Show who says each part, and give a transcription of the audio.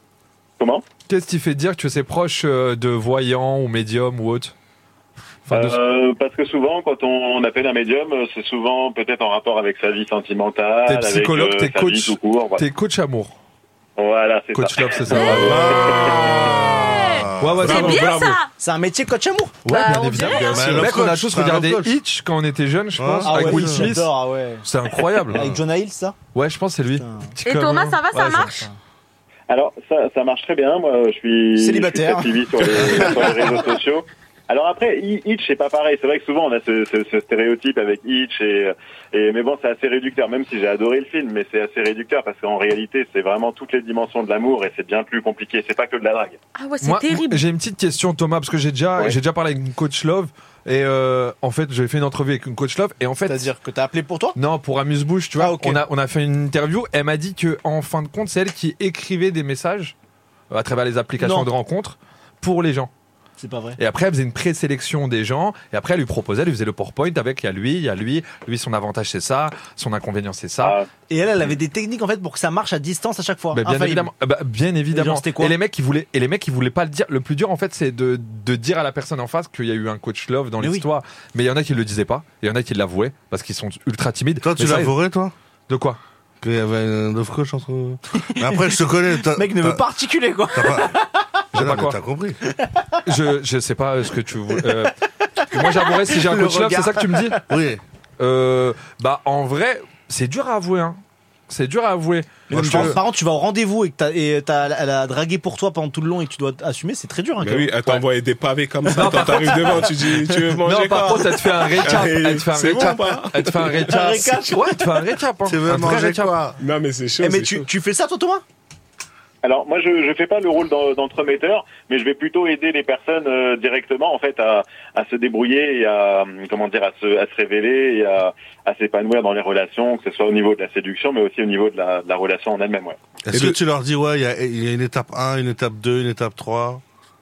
Speaker 1: Comment
Speaker 2: Qu'est-ce qui fait dire que c'est proche euh, de voyant ou médium ou autre Enfin, de-
Speaker 1: Euh, parce que souvent, quand on appelle un médium, euh, c'est souvent peut-être en rapport avec sa vie sentimentale.
Speaker 2: T'es psychologue,
Speaker 1: avec, euh,
Speaker 2: t'es
Speaker 1: sa
Speaker 2: coach,
Speaker 1: vie tout court, voilà.
Speaker 2: T'es coach amour.
Speaker 1: Voilà, c'est ça.
Speaker 2: Coach love, c'est ça.
Speaker 3: Ouais.
Speaker 2: Ouais,
Speaker 4: Ah
Speaker 2: ouais,
Speaker 3: C'est
Speaker 2: ouais, ouais,
Speaker 5: Bravo,
Speaker 3: bien
Speaker 5: bravo.
Speaker 3: ça
Speaker 6: C'est un métier coach amour
Speaker 3: Bah,
Speaker 2: bien
Speaker 3: on
Speaker 2: évidemment.
Speaker 3: dirait, hein.
Speaker 4: Bah,
Speaker 2: C'est
Speaker 4: love
Speaker 2: vrai qu'on a
Speaker 4: coach,
Speaker 2: tous
Speaker 4: c'est un
Speaker 2: regardé
Speaker 4: love coach. Ah,
Speaker 2: Hitch quand on était jeune, je
Speaker 4: Ouais.
Speaker 2: pense, avec Will Smith.
Speaker 6: j'adore, ah ouais.
Speaker 2: C'est incroyable.
Speaker 6: Avec Jonah Hill, ça
Speaker 2: Ouais, je pense que c'est lui.
Speaker 6: Putain.
Speaker 2: Petit
Speaker 3: Et
Speaker 2: comme-
Speaker 3: Thomas, ça va,
Speaker 2: Ouais,
Speaker 3: ça marche
Speaker 1: Alors, ça, ça marche très bien. Moi, je suis
Speaker 6: Célibataire.
Speaker 1: je suis très suivi sur les, sur les réseaux sociaux. Alors après, Hi- Hitch, c'est pas pareil. C'est vrai que souvent on a ce, ce- ce stéréotype avec Hitch, et, et mais bon, c'est assez réducteur. Même si j'ai adoré le film, mais c'est assez réducteur parce qu'en réalité, c'est vraiment toutes les dimensions de l'amour et c'est bien plus compliqué. C'est pas que de la drague.
Speaker 3: Ah ouais, c'est
Speaker 2: Moi,
Speaker 3: terrible.
Speaker 2: j'ai une petite question, Thomas, parce que j'ai déjà,
Speaker 1: Ouais.
Speaker 2: j'ai déjà parlé avec une coach love. Et euh, en fait, j'ai fait une entrevue avec une coach love. Et en fait,
Speaker 6: C'est-à-dire que t'as appelé pour toi
Speaker 2: non, pour Amuse-Bouche, tu vois,
Speaker 6: Ah, ok.
Speaker 2: on, a, on a fait une interview. Elle m'a dit que en fin de compte, c'est elle qui écrivait des messages euh, à travers les applications
Speaker 6: Non.
Speaker 2: de rencontres pour les gens.
Speaker 6: C'est pas vrai.
Speaker 2: Et après, elle faisait une présélection des gens. Et après, elle lui proposait, elle lui faisait le PowerPoint avec il y a lui, il y a lui, lui, son avantage c'est ça, son inconvénient c'est ça.
Speaker 1: Ah,
Speaker 6: Et elle, elle avait des techniques en fait pour que ça marche à distance à chaque fois.
Speaker 2: Bah, bien
Speaker 6: Infaillible.
Speaker 2: évidemment, Ah, bah, bien évidemment.
Speaker 6: c'était quoi
Speaker 2: et les mecs qui voulaient, et les mecs qui voulaient pas le dire. Le plus dur en fait, c'est de, de dire à la personne en face qu'il y a eu un coach love dans
Speaker 6: Mais oui.
Speaker 2: l'histoire. Mais il y en a qui le disaient pas, il y en a qui l'avouaient parce qu'ils sont ultra timides.
Speaker 4: Toi, tu
Speaker 2: Mais ça,
Speaker 4: l'as voré, toi
Speaker 2: De quoi
Speaker 4: Qu'il y avait un love coach entre vous Mais après, je te connais.
Speaker 6: Le mec ne veut pas articuler quoi.
Speaker 4: T'as pas.
Speaker 2: pas
Speaker 4: Non, mais
Speaker 2: quoi.
Speaker 4: T'as compris.
Speaker 2: Je je sais pas euh, ce que tu. vou- Euh, moi j'avouerais si j'ai un
Speaker 6: Le
Speaker 2: coach love, c'est
Speaker 6: regard.
Speaker 2: ça que tu me dis
Speaker 4: Oui.
Speaker 2: Euh, Bah en vrai, c'est dur à avouer. Hein. C'est dur à avouer.
Speaker 6: Mais
Speaker 7: je
Speaker 6: par,
Speaker 7: te-
Speaker 6: par contre, tu vas au rendez-vous et que t'as, et t'as- elle a dragué pour toi pendant tout le long et que tu dois assumer, c'est très dur. hein,
Speaker 5: Mais
Speaker 6: quand
Speaker 5: Bah oui,
Speaker 6: même.
Speaker 5: elle t'a envoyé des pavés comme ça. Quand t'arrives devant, tu dis, tu veux manger
Speaker 2: non, par
Speaker 5: quoi
Speaker 2: contre, elle te fait un récap. Elle te fait un
Speaker 5: C'est bon,
Speaker 2: récap.
Speaker 5: pas
Speaker 2: elle te fait un récap.
Speaker 6: Un récap.
Speaker 2: Ouais, elle te fait un récap. hein.
Speaker 4: Tu
Speaker 2: Un
Speaker 4: veux
Speaker 2: vrai
Speaker 4: manger
Speaker 2: récap.
Speaker 4: quoi
Speaker 5: Non, mais c'est chaud.
Speaker 6: Eh, mais
Speaker 5: c'est
Speaker 6: tu,
Speaker 5: chaud.
Speaker 6: tu fais ça, toi, Thomas
Speaker 1: Alors moi je je fais pas le rôle d'en- d'entremetteur, mais je vais plutôt aider les personnes euh, directement en fait à, à se débrouiller et à hum, comment dire à se à se révéler et à, à s'épanouir dans les relations, que ce soit au niveau de la séduction mais aussi au niveau de la, de la relation en elle-même. Ouais.
Speaker 4: Est-ce
Speaker 5: Et
Speaker 4: que
Speaker 5: le-
Speaker 4: tu leur dis, ouais, il y a, il y a une étape 1, une étape 2, une étape 3